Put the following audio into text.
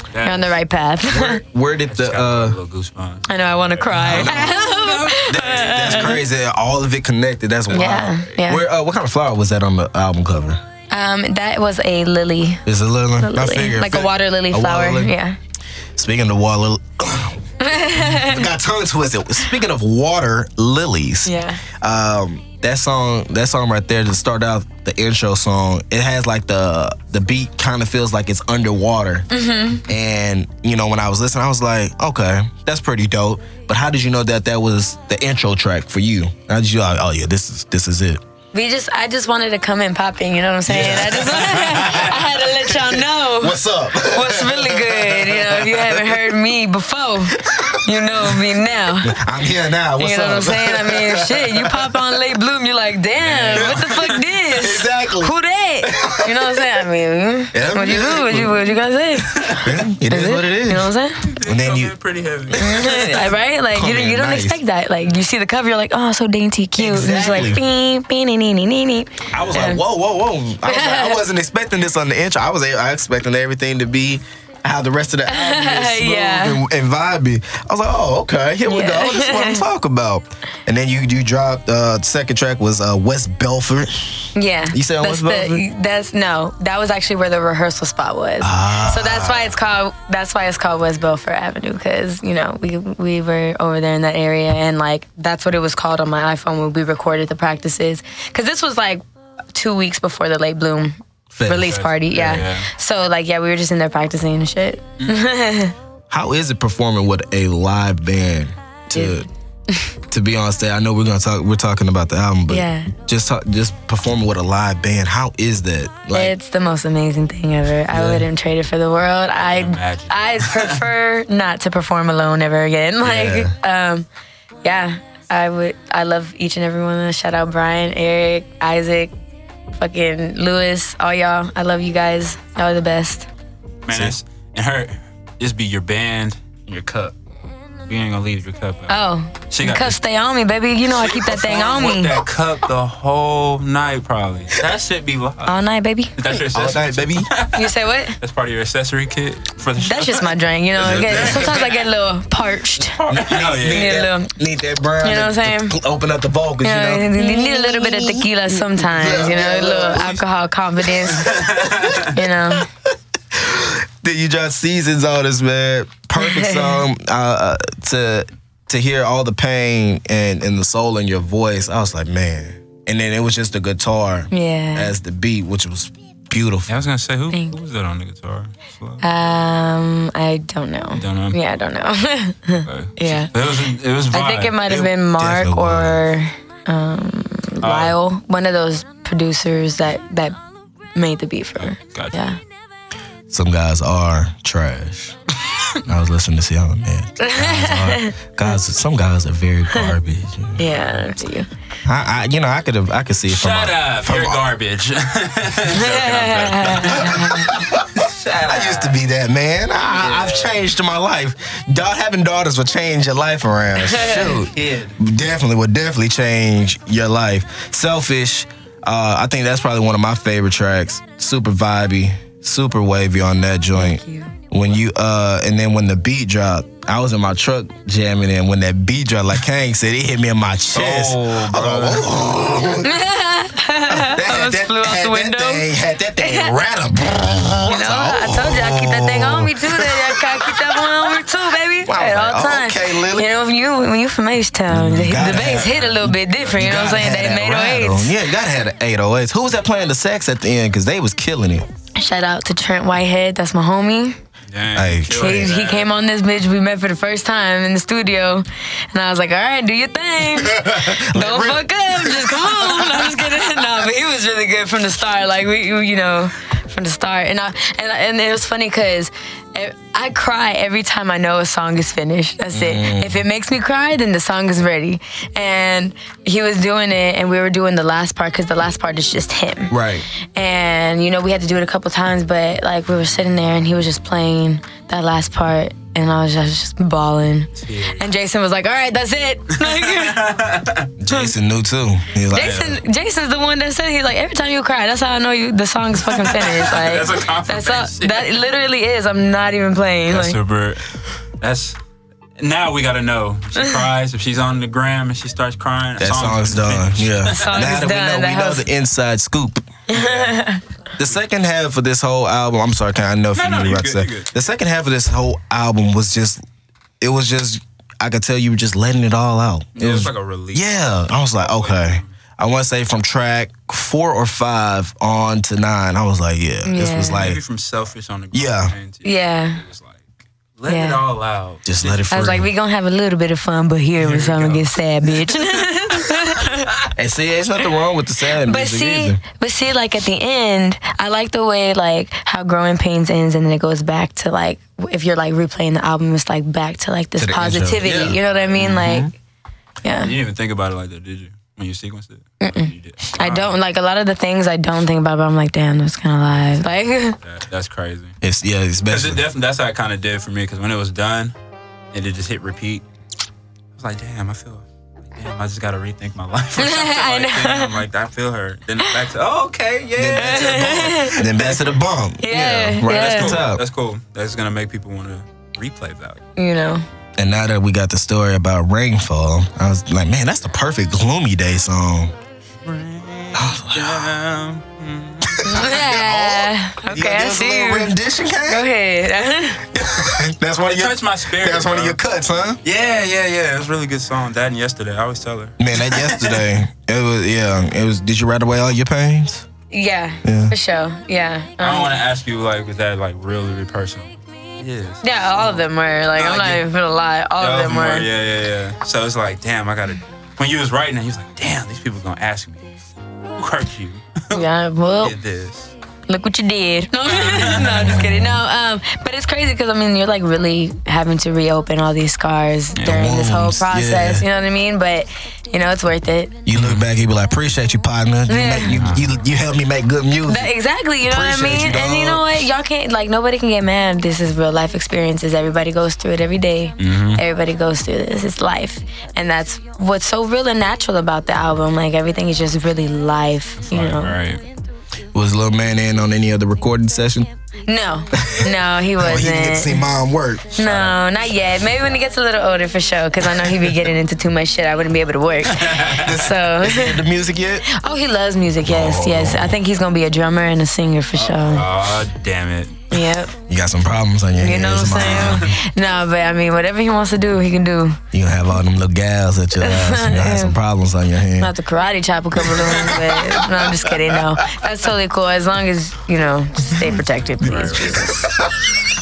That- You're on the right path. Where did Just the got uh a little goosebumps. I know I want to cry. Uh-huh. that's crazy. All of it connected. That's wild. Yeah, yeah. Where uh, what kind of flower was that on the album cover? um, that was a lily. Is it lily? A I lily. figured. like a water lily A water flower. lily? Yeah. Speaking of water, lily, got tongue twisted. Speaking of water lilies, Yeah. um, that song, that song right there to start out the intro song, it has like the the beat kind of feels like it's underwater. Mm-hmm. And you know, when I was listening, I was like, okay, that's pretty dope. But how did you know that that was the intro track for you? How did you? Like, oh yeah, this is this is it. We just, I just wanted to come in popping. You know what I'm saying? I just, I had to let y'all know. What's up? What's really good, you know, if you haven't heard me before, you know me now. I'm here now. What's You know up? what I'm saying? I mean, shit, you pop on late bloom, you're like, damn, what the fuck this? Exactly. Who that? You know what I'm saying? I mean, Yeah, what you do? What you what you gonna say? It is what it is. You know what I'm saying? and then you. pretty heavy. Like, right? Like you, Come don't- you in don't nice. expect that. Like you see the cover, you're like, oh, so dainty, cute. And it's Exactly. like, bing, bing, nee, nee, nee, nee. I was like, whoa, whoa, whoa. I, was like, I wasn't expecting this on the intro. I was I was expecting everything to be how the rest of the album is smooth Yeah. and, and vibey. I was like, oh, okay, here we Yeah. go. This is what I'm talking about. And then you you dropped uh, the second track was uh, West Belford. Yeah. You said on that's West the, that's no. That was actually where the rehearsal spot was. So that's why it's called that's why it's called West Belfort Avenue because you know we we were over there in that area and like that's what it was called on my iPhone when we recorded the practices because this was like two weeks before the late bloom Fest. release party. Yeah, Yeah. yeah. So like yeah, we were just in there practicing and shit. How is it performing with a live band to to be on stage. I know we're gonna talk. We're talking about the album, but Yeah. just talk, just performing with a live band. How is that? Like, It's the most amazing thing ever. I wouldn't trade it for the world. I Imagine. I prefer not to perform alone ever again. Like um yeah, I would I love each and every one of them. Shout out Brian, Eric, Isaac, fucking Lewis, all y'all. I love you guys. Y'all are the best. Man, that's, and her, just be your band and your cup. You ain't gonna leave your cup out. Oh. She got Cuffs this- stay on me, baby. You know I keep that thing on With me. that cup the whole night, probably. That should be live. All night, baby. that's your all accessory. night, baby. You say what? That's part of your accessory kit for the show. That's just my drink, you know. I get- sometimes I get a little parched. oh, Need yeah. a that- little- need that brown. You know what I'm to- to Open up the vocals. You know, You know. you Uh, need a little bit of tequila sometimes, you know, a little alcohol confidence, you know. Did you drop seasons on this man? Perfect song uh, to to hear all the pain and and the soul in your voice. I was like, man. And then it was just the guitar Yeah. as the beat, which was beautiful. I was gonna say who, Thank who was that on the guitar? Slow. Uh, Um, I don't know. Don't know. Yeah, I don't know. Okay. yeah. Uh, It was it was I think it vibe. might have It been Mark definitely or Oh. um, Lyle, one of those producers that that made the beat for. her. Gotcha. Yeah. Some guys are trash. I was listening to see how man. Guys, are, guys, some guys are very garbage. you know. Yeah, I don't see you. I, I, you know, I could have, I could see it from. Shut a- up! from You're a- garbage. I used to be that man. I, I've changed my life. Da- having daughters will change your life around. Shoot, Kid. definitely will definitely change your life. Selfish. Uh, I think that's probably one of my favorite tracks. Super vibey, super wavy on that joint. you. When you uh, and then when the beat dropped, I was in my truck jamming, and when that beat dropped, like Kang said, it hit me in my chest. Oh, I was like, "Whoa." Almost flew out had the window. That thing, had that thing rattled. Oh, You know, I told you I keep that thing on me too. Baby. I I keep that one on me too, baby, Wow, at all like, times. okay, Lily. You know, when you when you from H Town, the, gotta the bass have- hit a little bit different. You know what I'm saying? They made rattle. waves. Yeah, gotta have the 808s. Who was that playing the sax at the end? Because they was killing it. Shout out to Trent Whitehead, that's my homie. Dang, Hey, killed Trey, He, that. he came on this bitch. We met for the first time in the studio, and I was like, "All right, do your thing. Don't fuck up. Just come on." I'm just kidding. No, but he was really good from the start. Like we, we- you know, from the start. And I and and it was funny because. I cry every time I know a song is finished. That's it. If it makes me cry, then the song is ready. And he was doing it, and we were doing the last part because the last part is just him Right. and you know we had to do it a couple times but like we were sitting there and he was just playing that last part and i was just, I was just bawling and jason was like all right that's it like, Jason knew too. He was like, jason jason's the one that said he's like every time you cry that's how i know you the song's fucking finished like That's a all, confirmation. that literally is i'm not even playing That's like super. That's now we gotta know. She cries if she's on the gram and she starts crying. that song's done. Yeah. song now is that done. we know, we That know house- the inside scoop. the second half of this whole album, I'm sorry, can I know if No, you no, knew you about good, to say. you good. The second half of this whole album was just, it was just, I could tell you were just letting it all out. It was like a release. Yeah. I was like, okay. I want to say from track four or five on to nine, I was like, yeah, this Yeah. was like, Maybe from selfish on the gram. Yeah. man, too. yeah It's like let it Yeah. all out. just let it free. i was like we gonna have a little bit of fun but here we're gonna go. get sad bitch And see, there's nothing wrong with the sad But music see, either. but see, like at the end, I like the way like how growing pains ends, and then it goes back to like if you're like replaying the album, it's like back to like this To the intro. positivity. Yeah. Mm-hmm. You know what I mean? Like, yeah. You didn't even think about it like that, did you? When you sequenced it, You did. I don't like a lot of the things I don't think about, but I'm like, damn, that's kind of live. Like, That- that's crazy. It's yeah, Because it especially definitely that's how it kind of did for me. Because when it was done, and it just hit repeat, I was like, damn, I feel. like, Damn, I just gotta rethink my life. Or something I like, know. damn, like I feel her. Then back to oh, okay, back yeah. and then back to the bump. Yeah, right yeah. at Cool. the top. That's cool. That's gonna make people want to replay value. you know, And now that we got the story about rainfall, I was like, man, that's the perfect gloomy day song. Oh, Damn. yeah. Okay, You gonna I give us a see little you. rendition, Go Kat? ahead. That's one of your. Touch my spirit. That's one of bro. your cuts, huh? Yeah, yeah, yeah. It was a really good song. That and yesterday. I always tell her. Man, that yesterday, it was yeah, it was. Did you write away all your pains? yeah, Yeah. for sure. Yeah. I don't Um, want to ask you like, was that like really, really personal? Yes. Yeah, all of them were. Like, No, I'm I not get- even gonna lie. All of them Baltimore, were. Yeah, yeah, yeah. So it's like, damn, I gotta. When you was writing, it, you was like, damn, these people gonna ask me, who hurt you? Yeah, well, Did this? look what you did. No, I'm just kidding. No, um, but it's crazy because I mean, you're like really having to reopen all these scars during this whole wounds, process. yeah. You know what I mean? But you know, it's worth it. You look back, you be like, appreciate you, partner. You, Yeah. make, you, you, you helped me make good music. That- exactly. You know what I Appreciate mean? you, and you dog. know what? Y'all can't like nobody can get mad. This is real life experiences. Everybody goes through it every day. Mm-hmm. Everybody goes through this. It's life, and that's what's so real and natural about the album. Like everything is just really life. You know? All right. Was Lil Man in on any other recording session? No, no, he Oh, he didn't get to see wasn't. mom work. No, not yet. Maybe when he gets a little older for sure, because I know he'd be getting into too much shit. I wouldn't be able to work. So, Hear the music yet? oh, he loves music. Yes, yes. I think he's gonna be a drummer and a singer for sure. Oh damn it. Yep. You got some problems on your You hands, know what mom. I'm saying? no, but I mean, whatever he wants to do, he can do. You gonna have all them little gals at your ass. You gonna have some problems on your hands. Not the karate chop a couple of them, but no, I'm just kidding. No, that's totally cool. As long as you know, just stay protected, please. Jesus.